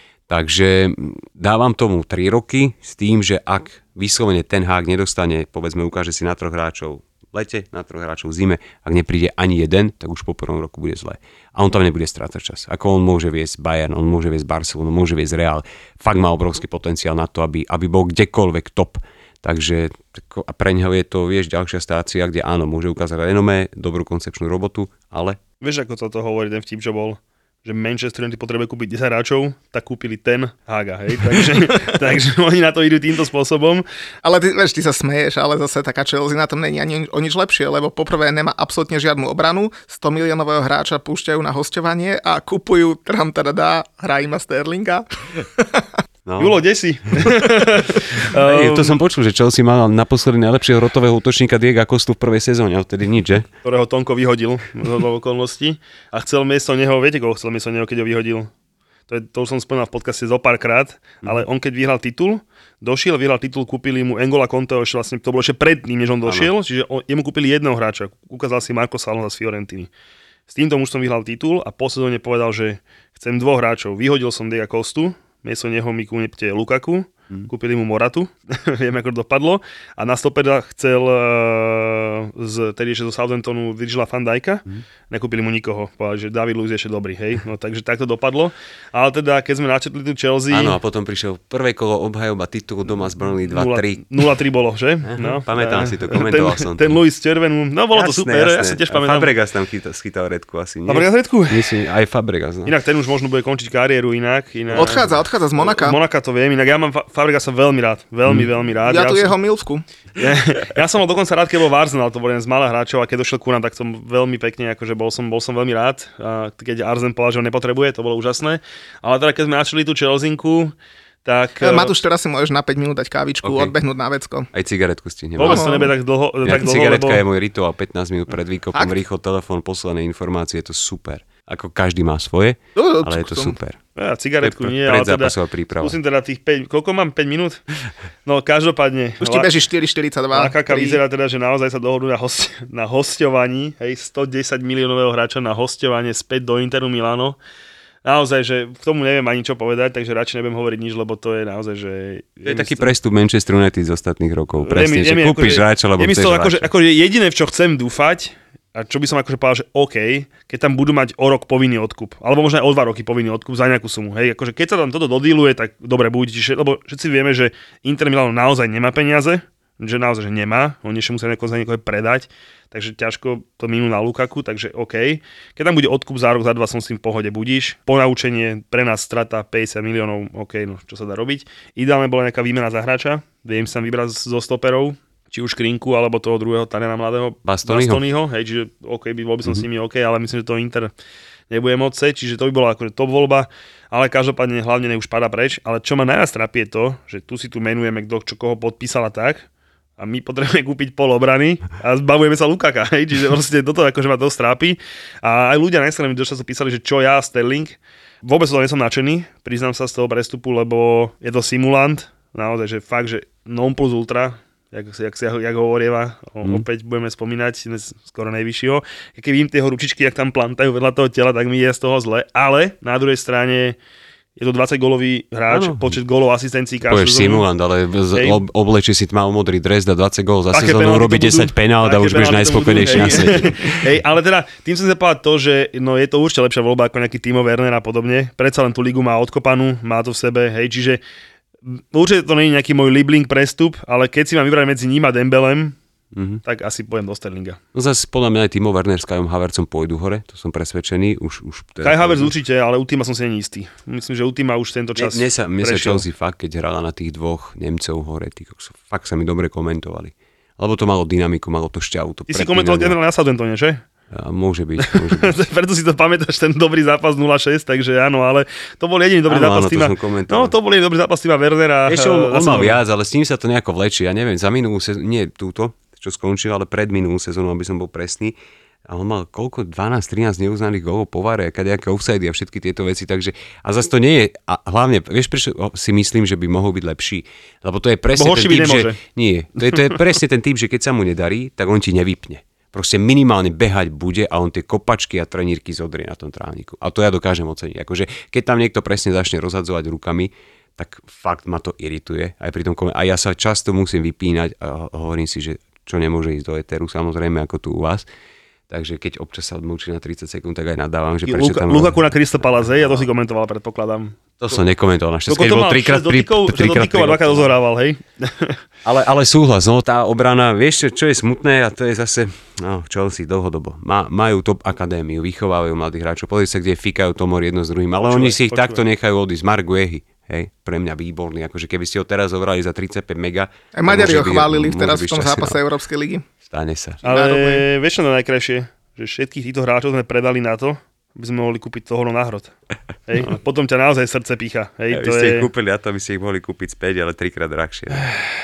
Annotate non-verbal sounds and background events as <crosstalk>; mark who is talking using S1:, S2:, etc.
S1: Takže dávam tomu 3 roky s tým, že ak vyslovene ten hák nedostane, povedzme ukáže si na troch hráčov v lete, na troch hráčov v zime, ak nepríde ani jeden, tak už po prvom roku bude zle. A on tam nebude strácať čas. Ako on môže viesť Bayern, on môže viesť Barcelonu, môže viesť Real. Fakt má obrovský potenciál na to, aby, aby bol kdekoľvek top. Takže a pre neho je to, vieš, ďalšia stácia, kde áno, môže ukázať renomé, dobrú koncepčnú robotu, ale
S2: Vieš, ako toto hovorí ten vtip, čo bol? Že Manchester United potrebuje kúpiť 10 hráčov, tak kúpili ten Haga, hej? Takže, <laughs> takže oni na to idú týmto spôsobom.
S3: Ale ty, vieš, ty sa smeješ, ale zase taká Chelsea na tom není ani o nič lepšie, lebo poprvé nemá absolútne žiadnu obranu, 100 miliónového hráča púšťajú na hostovanie a kupujú tram teda dá, hrá ima Sterlinga. <laughs>
S1: No.
S2: Julo, kde si? <laughs>
S1: Ej, to som počul, že Chelsea mal naposledy najlepšieho rotového útočníka Diego Costu v prvej sezóne, a vtedy nič, že?
S2: ktorého Tonko vyhodil do okolností a chcel miesto neho, viete koho chcel miesto neho, keď ho vyhodil? To, je, to už som spomínal v podcaste zo párkrát, ale on keď vyhral titul, došiel, vyhral titul, kúpili mu Engola Conteho, ešte vlastne to bolo ešte predtým, než on došiel, ano. čiže on, jemu kúpili jedného hráča, ukázal si Marko Salonza z Fiorentiny. S týmto mužstvom vyhral titul a po sezóne povedal, že chcem dvoch hráčov. Vyhodil som Diego Costu, miesto neho mi kúpite Lukaku, Hmm. Kúpili mu Moratu, <laughs> vieme ako to dopadlo. A na stopeda chcel uh, z, tedy ešte zo Southamptonu Virgila van Dijka. Hmm. Nekúpili mu nikoho. Povedali, že David Luiz je ešte dobrý, hej. No takže takto dopadlo. Ale teda, keď sme načetli tu Chelsea...
S1: Áno, a potom prišiel prvé kolo obhajoba titulu doma z Burnley 2-3.
S2: 0-3 bolo, že? No,
S1: pamätám si to, komentoval
S2: ten,
S1: som to.
S2: Ten Luis červenú, no bolo to super, ja si tiež pamätám.
S1: Fabregas tam chytal, schytal redku asi, nie?
S2: Fabregas redku?
S1: Myslím, aj Fabregas, no.
S2: Inak ten už možno bude končiť kariéru inak. inak.
S3: Odchádza, odchádza z Monaka.
S2: Monaka to viem, inak ja mám Fa- Fabregasa veľmi rád. Veľmi, hmm. veľmi rád.
S3: Ja tu
S2: som,
S3: jeho milvku. <laughs>
S2: ja, ja som bol dokonca rád, keď bol v Arsenal, to bol jeden z malých hráčov a keď došiel ku nám, tak som veľmi pekne, akože bol som, bol som veľmi rád. A keď Arzen povedal, že ho nepotrebuje, to bolo úžasné. Ale teda keď sme načali tú Chelsinku, tak...
S3: Ja, Matúš, teraz si môžeš na 5 minút dať kávičku,
S1: Ok.
S3: odbehnúť na vecko.
S1: Aj cigaretku stihnem.
S2: Vôbec to nebude tak dlho,
S1: Ja,
S2: tak dlho
S1: cigaretka
S2: lebo...
S1: je môj rituál, 15 minút pred výkopom,
S3: Fakt?
S1: rýchlo telefón, posledné informácie, je to super. Ako každý má svoje,
S3: No,
S1: ale je to
S3: k tomu.
S1: super.
S2: Ja, cigaretku
S1: Pre-
S2: nie, ale teda
S1: príprava.
S2: musím teda tých 5, koľko mám, 5 minút? <laughs> No každopádne.
S3: Už ti beží 4,42.
S2: Lakaka vyzerá teda, že naozaj sa dohodnú na, host, na hostovaní, hej, 110 miliónového hráča na hostovanie späť do Interu Milano. Naozaj, že k tomu neviem ani čo povedať, takže radšej nebudem hovoriť nič, lebo to je naozaj, že...
S1: To je taký prestup Manchester United z ostatných rokov. Presne, že
S2: je mi
S1: kúpiš
S2: akože-
S1: hráča, lebo
S2: je mi
S1: chceš
S2: akože, akože jediné, v čo chcem dúfať, a čo by som akože povedal, že OK, keď tam budú mať o rok povinný odkup, alebo možno aj o dva roky povinný odkup za nejakú sumu. Hej, akože keď sa tam toto dodíluje, tak dobre buď, čiže, lebo všetci vieme, že Inter Milano naozaj nemá peniaze, že naozaj, že nemá, oni ešte musia niekoho za niekoho predať, takže ťažko to minú na Lukaku, takže OK. Keď tam bude odkup za rok, za dva som s tým v pohode budíš. Po naučenie pre nás strata 50 miliónov, OK, no čo sa dá robiť. Ideálne bola nejaká výmena za hráča, viem tam vybrať zo stoperov, či už Krinku, alebo toho druhého Taliana mladého
S1: Bastoniho.
S2: Bastoniho hej, čiže OK, by, bol by som mm-hmm. s nimi OK, ale myslím, že to Inter nebude sať, čiže to by bola akože top voľba, ale každopádne hlavne už pada preč. Ale čo ma najviac trápi je to, že tu si tu menujeme, kto čo koho podpísala tak, a my potrebujeme kúpiť pol obrany a zbavujeme sa Lukaka, hej, čiže proste toto akože ma dosť trápi. A aj ľudia na Instagrame dosť často písali, že čo ja, Sterling, vôbec to nie som nadšený, priznám sa z toho prestupu, lebo je to simulant, naozaj, že fakt, že non plus ultra, jak, jak, jak, jak hovorieva, o, mm. opäť budeme spomínať, skoro najvyššieho. Keď vidím tie ručičky, jak tam plantajú vedľa toho tela, tak mi je z toho zle, ale na druhej strane je to 20 gólový hráč,
S1: Áno.
S2: počet gólov, asistencií každú sezónu.
S1: simulant, ale z- ob, oblečí si tmavo-modrý dres, dá 20 gól za
S2: Aké
S1: sezónu, robí
S2: to
S1: 10
S2: budú?
S1: penál a už budeš najspokojnejší na svete. <laughs>
S2: Hej, ale teda tým som sa to, že no, je to určite lepšia voľba ako nejaký Timo Werner a podobne. Predsa len tú ligu má odkopanú, má to v sebe, hej, čiže určite to nie je nejaký môj libling prestup, ale keď si mám vybrať medzi ním a Dembelem,
S1: Mhm.
S2: tak asi poviem do Sterlinga.
S1: No zase podľa mňa aj Timo Werner s Kajom Havercom pôjdu hore, to som presvedčený. Už, už teda
S2: Kai Havertz určite, ale u Tima som si není istý. Myslím, že u Tima už tento čas
S1: Mne sa, mne sa. Chelsea fakt, keď hrala na tých dvoch Nemcov hore, tí, fakt sa mi dobre komentovali. Lebo to malo dynamiku, malo to šťavu. To
S2: Ty si komentoval generálne na Southamptone, že?
S1: Môže byť, môže byť. <laughs>
S2: Preto si to pamätáš, ten dobrý zápas 0-6, takže áno, ale to bol jediný dobrý
S1: Áno,
S2: zápas
S1: áno, to som komentoval.
S2: No, to bol jediný dobrý zápas Tima Wernera.
S1: Ešte on, on mal viac, ale s ním sa to nejako vlečí. Ja neviem, za minulú sezónu, nie túto, čo skončil, ale pred minulú sezónu, aby som bol presný. A on mal koľko? 12-13 neuznaných gólov po vare, kadejaké offside a všetky tieto veci. Takže, a zase to nie je, a hlavne, vieš prečo si myslím, že by mohol byť lepší? Lebo to je presne
S2: Bo
S1: ten typ, že... Nie, to je, to je presne ten typ, že keď sa mu nedarí, tak on ti nevypne. Proste minimálne behať bude a on tie kopačky a trenírky zodrie na tom trávniku. A to ja dokážem oceniť. Akože, keď tam niekto presne začne rozhadzovať rukami, tak fakt ma to irituje. Aj pri tom a ja sa často musím vypínať a hovorím si, že čo nemôže ísť do eteru, samozrejme ako tu u vás. Takže keď občas sa odmlčí na 30 sekúnd, tak aj nadávam, že prečo
S2: Luka,
S1: tam...
S2: Lukaku na Crystal Palace, ja to si komentoval, predpokladám.
S1: To som nekomentoval na
S2: to
S1: bol
S2: mal?
S1: trikrát
S2: 6
S1: pri, trikrát
S2: 6 dotykov a
S1: pri-
S2: dvakrát dozohrával, hej? <laughs>
S1: Ale, ale súhlas, no tá obrana, vieš čo, čo je smutné a to je zase, no Chelsea dlhodobo, Má, majú top akadémiu, vychovávajú mladých hráčov, pozri sa, kde fikajú Tomor jedno s druhým, ale
S2: Počúvaj,
S1: oni si ich
S2: počúvaj.
S1: takto nechajú odísť, Mark Guehi, hej, pre mňa výborný, akože keby ste ho teraz zobrali za 35 mega,
S3: Aj Maďari ho chválili teraz v tom zápase
S1: no.
S3: Európskej ligy.
S1: Stane sa.
S2: Ale
S3: Národnej.
S2: vieš čo to najkrajšie? Že všetkých týchto hráčov sme predali na to, aby sme mohli kúpiť toho náhrod. <laughs> Hej? A potom ťa naozaj srdce pícha. Hej?
S1: Ja,
S2: to
S1: vy ste
S2: je...
S1: ich kúpili na to, aby ste ich mohli kúpiť späť, ale trikrát drahšie.